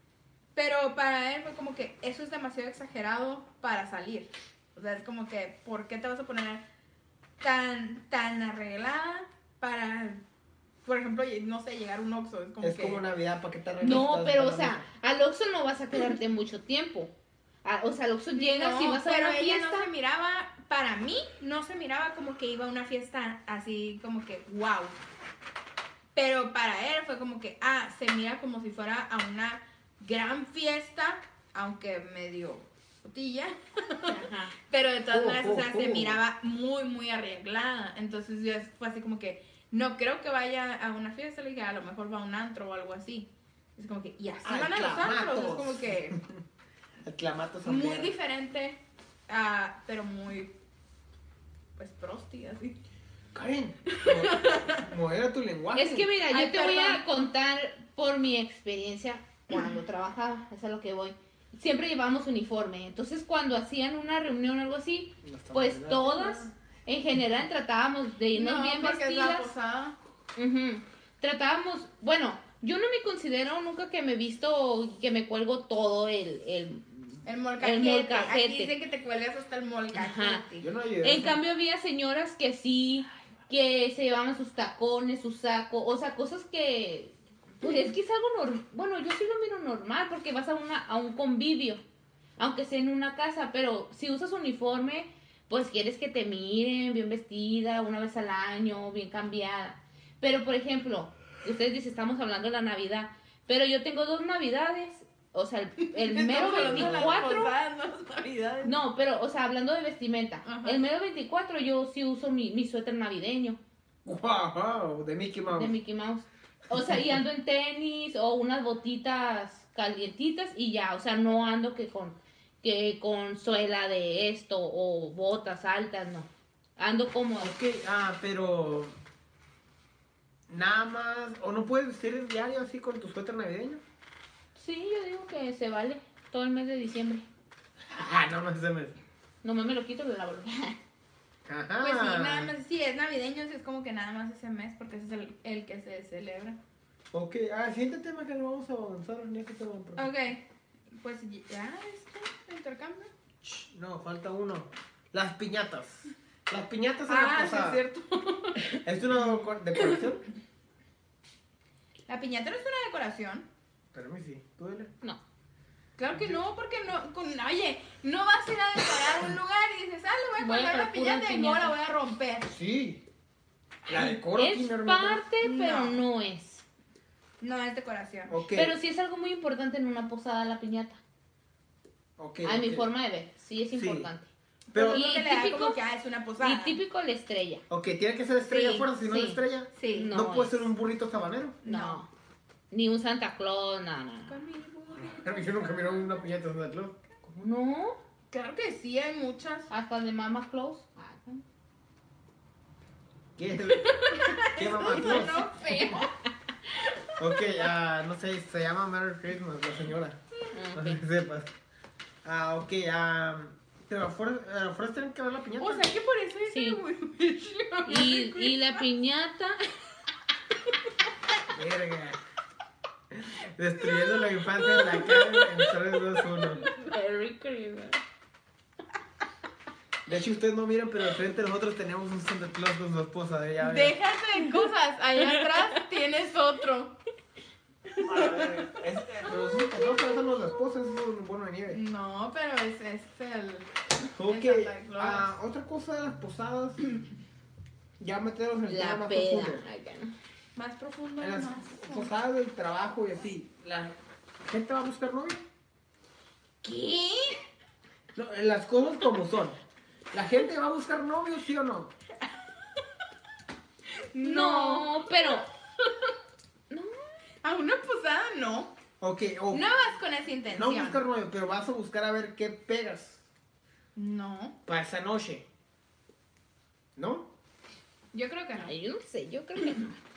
pero para él fue como que eso es demasiado exagerado para salir. O sea, es como que, ¿por qué te vas a poner tan, tan arreglada para, por ejemplo, no sé, llegar a un Oxxo? Es como Es que... como Navidad, ¿para qué te arreglas? No, Estás pero, o para la sea, al Oxxo no vas a quedarte mucho tiempo. A- o sea, al Oxxo llegas No, y vas a pero una ella fiesta. no se miraba, para mí, no se miraba como que iba a una fiesta así como que wow. Pero para él fue como que, ah, se mira como si fuera a una gran fiesta, aunque medio potilla. Ajá. Pero de todas ¿Cómo, maneras, o cómo, sea, se cómo? miraba muy, muy arreglada. Entonces yo fue así como que, no creo que vaya a una fiesta, le dije, a lo mejor va a un antro o algo así. Es como que, y así Ay, van a los antros. Es clamatos. como que El clamato es muy ambiente. diferente, ah, pero muy pues prosti así. Karen, mo- modera tu lenguaje. Es que mira, yo Ay, te voy a perdón. contar por mi experiencia cuando trabajaba, es a lo que voy. Siempre llevábamos uniforme, entonces cuando hacían una reunión o algo así, No está pues mal, todas en general tratábamos de irnos bien vestidas. posada. Ujú. Tratábamos, bueno, yo no me considero nunca que me he visto, que me cuelgo todo el... el- El molcajete. El molcajete. Aquí dicen que te cuelgas hasta el Ajá. molcajete. Yo no ayudé. En cambio había señoras que sí, que se llevaban sus tacones, su saco, o sea, cosas que... Pues es que es algo normal, bueno, yo sí lo miro normal porque vas a, una, a un convivio, aunque sea en una casa, pero si usas uniforme, pues quieres que te miren bien vestida una vez al año, bien cambiada. Pero, por ejemplo, ustedes dicen, estamos hablando de la Navidad, pero yo tengo dos Navidades, o sea, el, el mero Estamos hablando de las 24... posadas, no las navidades. No, pero, o sea, hablando de vestimenta, Ajá. el medio 24 yo sí uso mi, mi suéter navideño Wow, de Mickey Mouse. de Mickey Mouse. O sea, y ando en tenis o unas botitas calientitas y ya, o sea, no ando que con, que con suela de esto o botas altas, no. Ando como... Ok, ah, pero... Nada más... ¿O no puedes vestir el diario así con tu suéter navideño? Sí, yo digo que se vale todo el mes de diciembre. Ah, no, no ese mes. Nomás me lo quito y lo lavo. Ajá. Pues sí, Ah. nada más, sí, es navideño, sí, es como que nada más ese mes, porque ese es el, el que se celebra. Ok, ah, siguiente tema que lo vamos a avanzar en este tema. por favor. Ok, pues ya, este, intercambio. Ch, No, falta uno. Las piñatas. Las piñatas en la Ah, sí, es posada. cierto. ¿Es una decoración? La piñata no es una decoración. Pero a mí sí, tú dile. No. Claro que no, porque no, con- oye, no vas a ir a decorar un lugar y dices, ah, le voy a Voy a colgar una comprar pura piñata y luego la piñata. voy a romper. Sí. La decoro Es parte, pero No. no es. No es decoración. Ok. Pero sí es algo muy importante en una posada la piñata. ok, a mi ok. forma de ver, sí es Sí. importante. Pero, Porque Y es lo que le da típico- como que ah, es una posada. Y típico la estrella. ok, tiene que ser estrella Sí, fuera, si no es sí. estrella. Sí. No, No puede es. ser un burrito sabanero. No. Ni un Santa Claus, nada, nada. Con mi burrito. Pero yo nunca miré una piñata de Santa Claus. No, Claro que sí, hay muchas. hasta de Mama Claus. ¿Qué? ¿Qué mamá Claus? No, feo. Ok, ah, no sé, se llama Merry Christmas la señora. No sé Ok. que sepas. Ah, ok, ah. Pero afuera, ah, afuera tienen que ver la piñata. O sea que por eso dice Sí. muy mucho. Y, y la piñata, Verga. Destruyendo la infancia de la cara en 3, 2, 1. Merry Christmas. De hecho, ustedes no miran, pero de frente nosotros tenemos un Santa Claus con su esposa. ¿eh? De ella, Déjate de cosas, allá atrás tienes otro. Pero Santa Claus para eso no es la esposa, es un bono de nieve. No, pero es, es el. Ok, Es Santa Claus. ah, otra cosa de las posadas, ya meteros en el tema La más peda. profundo. Ay, ya. Más profundo, En las más. posadas del trabajo y así, ¿la gente va a buscar novio? ¿Qué? No, en las cosas como son. ¿La gente va a buscar novio, sí o no? No, pero A una posada no. Ok, o No vas con esa no intención. buscar novio, pero vas a buscar a ver qué pegas No. para esa noche. ¿No? Yo creo que no. ay, yo no sé, yo creo que no.